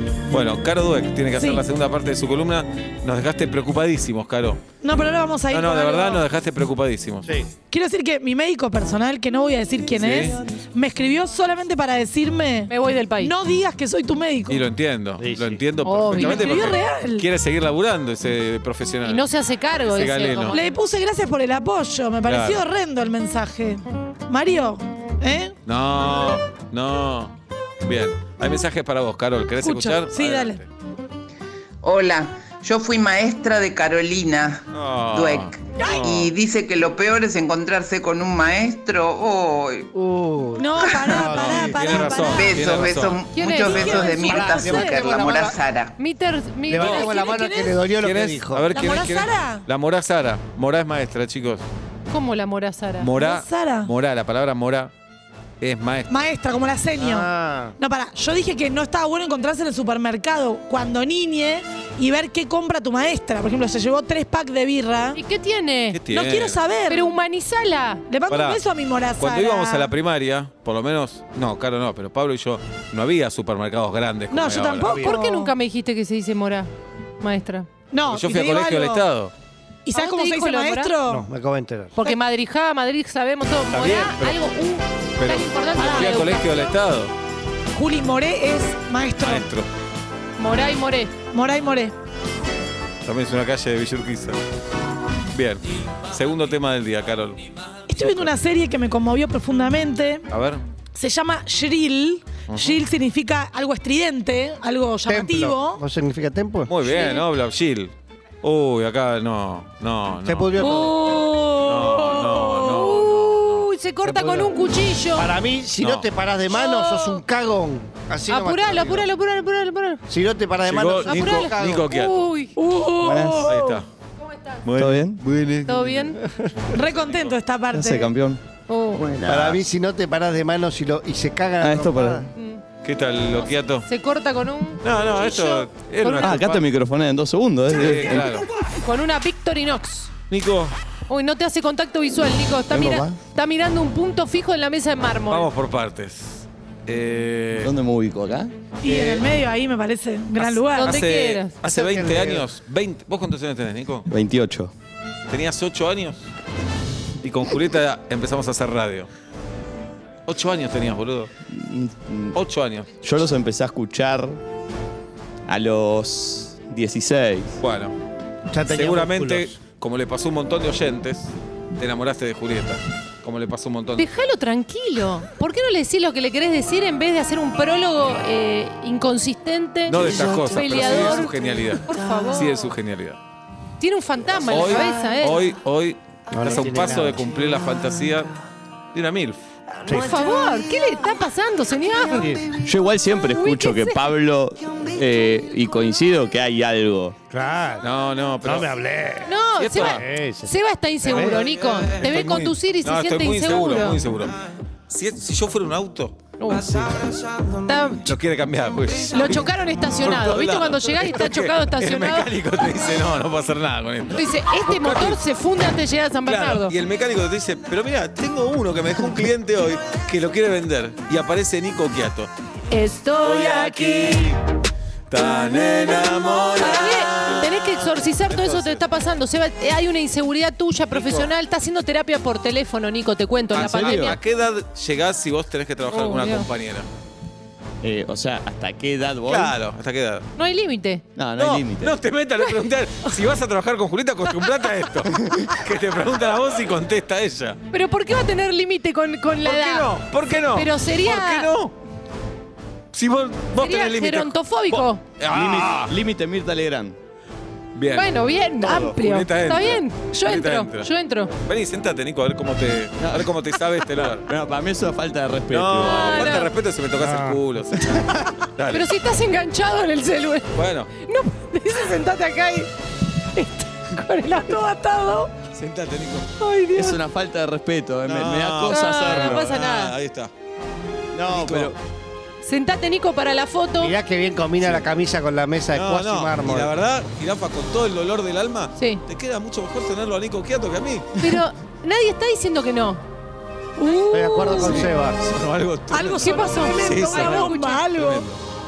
Bueno, Caro Dueck tiene que hacer Sí. la segunda parte de su columna. Nos dejaste preocupadísimos, Caro. No, pero ahora vamos a ir. No, no, con de algo. verdad nos dejaste preocupadísimos. Sí. Quiero decir que mi médico personal, que no voy a decir quién Sí. es, me escribió solamente para decirme. Me voy del país. No digas que soy tu médico. Y lo entiendo, Sí, sí. lo entiendo Obvio. perfectamente Me escribió porque real. quiere seguir laburando ese profesional. Y no se hace cargo. Ese dice, galeno. como- Le puse gracias por el apoyo. Me pareció Claro. horrendo el mensaje. Mario, ¿eh? No, no. Bien, hay mensajes para vos, Carol. ¿Querés Escucho. escuchar? Sí, Adelante. Hola, yo fui maestra de Carolina No, Dweck. no. Y dice que lo peor es encontrarse con un maestro. Uy, Uh, No, pará, No, no, pará, tiene pará, razón. pará. Ah, tiene besos, razón. besos, ¿Quién es? muchos besos de ¿Quién es? Mirta Pará, Zucker, levantemos la la mora mano. Sara. Mi ter- mi- le bajamos la es? mano ¿Quién que es? le dolió lo ¿Quién que es? dijo. A ver, ¿La ¿quién es? Morá ¿Quién es? Sara? La Morá Sara. Morá es maestra, chicos. ¿Cómo la mora Sara? Morá. Morá Sara. Morá, la palabra morá es maestra. Maestra, como la seño. Ah. No, pará. Yo dije que no estaba bueno encontrarse en el supermercado cuando niñe y ver qué compra tu maestra. Por ejemplo, se llevó tres packs de birra. ¿Y qué tiene? ¿Qué No tiene? quiero saber. Pero humanizala. Le mando Pará. un beso a mi moraza. Cuando íbamos a la primaria, por lo menos, no, claro no, pero Pablo y yo, no había supermercados grandes. como No, hay yo ahora. tampoco. ¿Por qué nunca me dijiste que se dice mora, maestra? No, Yo y fui te a digo colegio del algo. Estado. ¿Y ¿A vos sabes cómo te se dijo dice lo de Morá? maestro? No, me acabo de enterar. Porque Madrijá, Madrid, sabemos todo. Morá, bien, pero- algo uh, Pero tan importante. fui para al la colegio del educación. Estado. Juli Moré es maestro. Maestro. Morá y Moré. Morá y Moré. También es una calle de Villurquiza. Bien. Segundo tema del día, Carol. Estoy viendo una serie que me conmovió profundamente. A ver. Se llama Shrill. Shrill significa algo estridente, Templo. algo llamativo. ¿No significa tempo? Muy bien, ¿no? Blauchil. Uy, acá no, no, no. Se pudrió Uh. No, todo. no, no, Uy, se corta Se con pudrió. un cuchillo. Para mí, si no, No. te parás de mano, sos un cagón. Así nomás te Apuralo, lo digo. apuralo, apuralo, apuralo, apuralo. Si no te parás de mano, Llegó sos Nico, un cagón. Nico Chiatto. Uy, Ahí está. ¿cómo estás? ¿Todo bien? eh. ¿Todo bien? Re contento esta ¿Qué hace, parte. campeón? Oh, Para mí, si no te parás de mano si lo, y se cagan. a Ah, esto trompadas. para- mm. ¿Qué tal, Loquiato? Se corta con un No, no, esto era una Ah, acá te microfoné en dos segundos. Sí, ¿eh? claro. con una Victorinox. Nico, Uy, no te hace contacto visual, Nico. Está, ¿Tengo mira- más? está mirando un punto fijo en la mesa de mármol. vamos por partes. Eh, ¿Dónde me ubico? ¿Acá? Y en el medio ahí me parece un gran lugar. ¿Dónde hace, quieras. hace 20 Acérquenle. años, 20, ¿vos cuántos años tenés, Nico? 28. Tenías 8 años y con Julieta empezamos a hacer radio. 8 años tenías, boludo. Mm, mm. 8 años. Yo los empecé a escuchar a los 16. Bueno, Ya tenía Seguramente, músculos. como le pasó a un montón de oyentes, te enamoraste de Julieta. como le pasó a un montón. Déjalo tranquilo. ¿Por qué no le decís lo que le querés decir en vez de hacer un prólogo eh, inconsistente? No de estas cosas, pero sí de su peleador. genialidad. Por favor. Sí de su genialidad. Tiene un fantasma en Hoy, la cabeza, ¿eh? hoy, hoy No, estás no a un tiene paso nada. de cumplir la fantasía de una MILF. Por favor, ¿qué le está pasando, señor? Yo igual siempre escucho que Pablo, eh, y coincido que hay algo. Claro. Ah. No, No, no, pero. me hablé. No, ¿Cierto? Seba, Sí, sí. Seba está inseguro, Nico. Te Estoy ve muy- conducir y se no, siente estoy muy inseguro. inseguro. Muy inseguro. Si, si yo fuera un auto, Uh, sí. Está- lo quiere cambiar. pues. lo chocaron estacionado. Por ¿Viste todos cuando lados. llegás y está Esto que chocado El estacionado? mecánico te dice, no, no va a hacer nada con esto. Dice, este motor se funde antes de llegar a San Claro, Bernardo. y el mecánico te dice, pero mira, tengo uno que me dejó un cliente hoy que lo quiere vender. Y aparece Nico Quiato. Estoy aquí. tan Para mí, enamorado. tenés que exorcizar todo eso que te está pasando. Seba, eh, hay una inseguridad tuya profesional. Está haciendo terapia por teléfono, Nico, te cuento, en la ¿A, pandemia. a qué edad llegás si vos tenés que trabajar Oh, con una Dios. compañera? Eh, o sea, ¿hasta qué edad voy? Claro, ¿hasta qué edad? Ah, No hay límite. No, no, hay límite. no te metas a preguntar si vas a trabajar con Julieta, acostumbrate a esto. que te preguntan a vos y contesta ella. Pero ¿por qué va a tener límite con, con la ¿Por qué edad? no? ¿Por qué no? Pero sería- ¿Por qué no? Si vos, vos Sería tenés límites. gerontofóbico. Vos- Ah, Límite- Límite Mirta Legrand. bien. Bueno, bien, amplio. Julieta Está entra. bien. Yo Julieta entro, entra. yo entro. Vení, sentate, Nico, a ver cómo te, a ver cómo te sabe este lugar. No, para mí eso es falta de respeto. No, igual. falta no. Ah. de respeto si me tocas el culo. sí. Dale. Pero si estás enganchado en el celular. Bueno, No, dice sentate acá y. Con el auto atado. sentate, Nico. Ay, Dios. Es una falta de respeto. eh, Me, me da No. No, cosa no hacerlo. pasa nada. Ah, ahí está. No, pero Sentate, Nico, para la foto. Mirá que bien combina la camisa con la mesa de No, cuasi no, mármol. Y la verdad, Girafa, con todo el dolor del alma, Sí. te queda mucho mejor tenerlo a Nico Quiato que a mí. Pero nadie está diciendo que no. Estoy de acuerdo con Seba. Bueno, algo Algo ¿Qué Uh. pasó? Sí, Una sí. bomba, algo. Tremendo.